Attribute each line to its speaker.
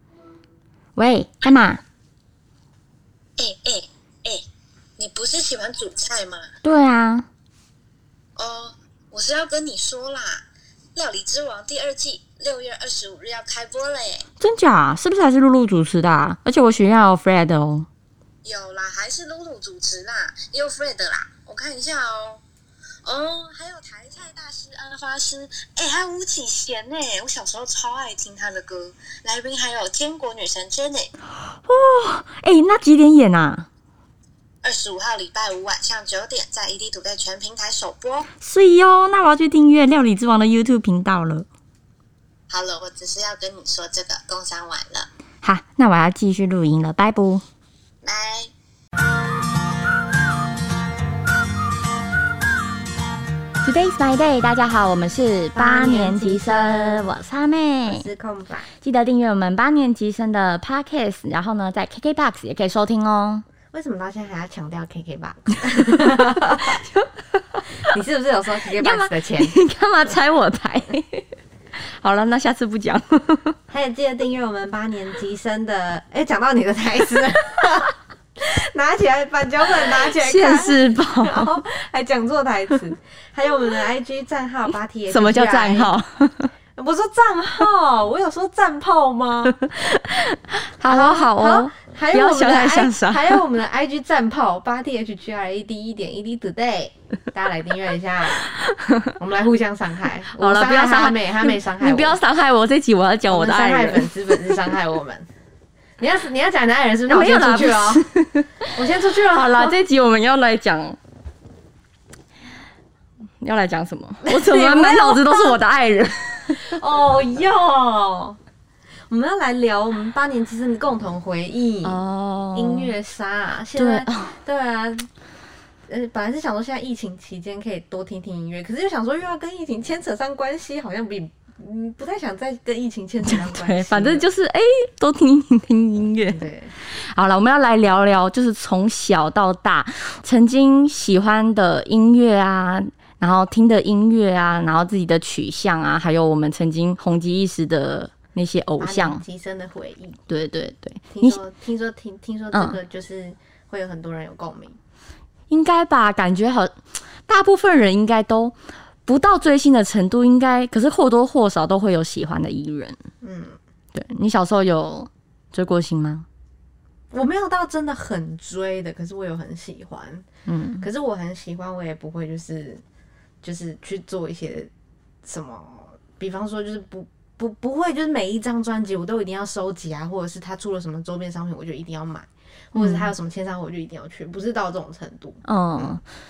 Speaker 1: 喂，干嘛？
Speaker 2: 哎哎哎，你不是喜欢煮菜吗？
Speaker 1: 对啊，
Speaker 2: 哦，我是要跟你说啦，《料理之王》第二季六月二十五日要开播嘞。
Speaker 1: 真假？是不是还是露露主持的、啊？而且我学校有 Fred 哦。
Speaker 2: 有啦，还是露露主持啦，也有 Fred 啦。我看一下哦。哦，还有台菜大师阿发师，哎，还有吴启贤呢。我小时候超爱听他的歌。来宾还有坚果女神 Jenny。
Speaker 1: 哎、那几点演啊？
Speaker 2: 二十五号礼拜五晚上九点，在 ED 土 y 全平台首播。
Speaker 1: 是哟，那我要去订阅《料理之王》的 YouTube 频道了。
Speaker 2: 好了，我只是要跟你说这个，工商完了，
Speaker 1: 好，那我要继续录音了，拜拜。
Speaker 2: 拜。
Speaker 1: Today's my day，大家好，我们是八
Speaker 3: 八
Speaker 1: 年
Speaker 3: 年
Speaker 1: 级
Speaker 3: 级
Speaker 1: 生，
Speaker 3: 生
Speaker 1: 我是阿妹，
Speaker 3: 失控吧。
Speaker 1: 记得订阅我们八年级生的 Podcast，然后呢，在 KKBox 也可以收听 哦。
Speaker 3: 为什么到现在还要强调 KK 吧？ 你是不是有收 KK
Speaker 1: 干嘛
Speaker 3: box 的钱？
Speaker 1: 你干嘛拆我台？ 好了，那下次不讲。
Speaker 3: 还有记得订阅我们八年级生的。 哎、讲到你的台 词，拿起来把脚本拿起来
Speaker 1: 现
Speaker 3: 看，
Speaker 1: 世报，
Speaker 3: 然后还讲错台词。还有我们的 IG 账号八 T，
Speaker 1: 什么叫账？号？
Speaker 3: 我说账号，我有说战炮吗？
Speaker 1: 好哦，好
Speaker 3: 好
Speaker 1: 哦，，
Speaker 3: 还有我
Speaker 1: 不要小
Speaker 3: 们的
Speaker 1: 太向
Speaker 3: I，
Speaker 1: 上
Speaker 3: 还有我们的 IG 战炮八 T H G R E D 一点 E D today，大家来订阅一下，我们来互相伤害。
Speaker 1: 好了，
Speaker 3: 我
Speaker 1: 不要伤
Speaker 3: 他
Speaker 1: 害
Speaker 3: 美，他没伤害
Speaker 1: 你你
Speaker 3: 我，
Speaker 1: 不要伤害我。这集我要讲
Speaker 3: 我
Speaker 1: 我
Speaker 3: 们
Speaker 1: 的
Speaker 3: 伤
Speaker 1: 爱
Speaker 3: 害粉
Speaker 1: 人。
Speaker 3: 丝，粉丝伤害我们。你要你要讲你的爱人是不是？那我
Speaker 1: 啊没有
Speaker 3: 先
Speaker 1: 啦
Speaker 3: 出去哦， 我先出去了。
Speaker 1: 好了，这集我们要来讲，要来讲什 么？我怎么满脑子都是我的爱人？
Speaker 3: 哦哟，我们要来聊我们八年级生的共同回忆。
Speaker 1: 哦
Speaker 3: 音乐杀，现
Speaker 1: 对哦
Speaker 3: 在 对啊，呃，本来是想说现在疫情期间可以多听听音乐，可是又想说又要跟疫情牵扯上关系，好像比嗯不太想再跟疫情牵扯上关系
Speaker 1: 对，
Speaker 3: 了。
Speaker 1: 反正就是哎、多听听听音乐。
Speaker 3: 对，
Speaker 1: 好了，我们要来聊聊，就是从小到大曾经喜欢的音乐啊，然后听的音乐啊，然后自己的取向啊，还有我们曾经红极一时的那些偶
Speaker 3: 八年
Speaker 1: 像。
Speaker 3: 级生的回忆。
Speaker 1: 对对对，
Speaker 3: 听
Speaker 1: 你嗯
Speaker 3: 说听说听听说这个就是会有很多人有共鸣，
Speaker 1: 应该吧？感觉好，大部分人应该都不到追星的程度，应该可是或多或少都会有喜欢的艺人。
Speaker 3: 嗯。
Speaker 1: 对你小时候有追过星吗？
Speaker 3: 我没有到真的很追的，可是我有很喜欢，
Speaker 1: 嗯，
Speaker 3: 可是我很喜欢，我也不会就是就是去做一些什么，比方说就是不不不会就是每一张专辑我都一定要收集啊，或者是他出了什么周边商品我就一定要买，或者是他有什么签唱会我就一定要去，不是到这种程度。
Speaker 1: 嗯，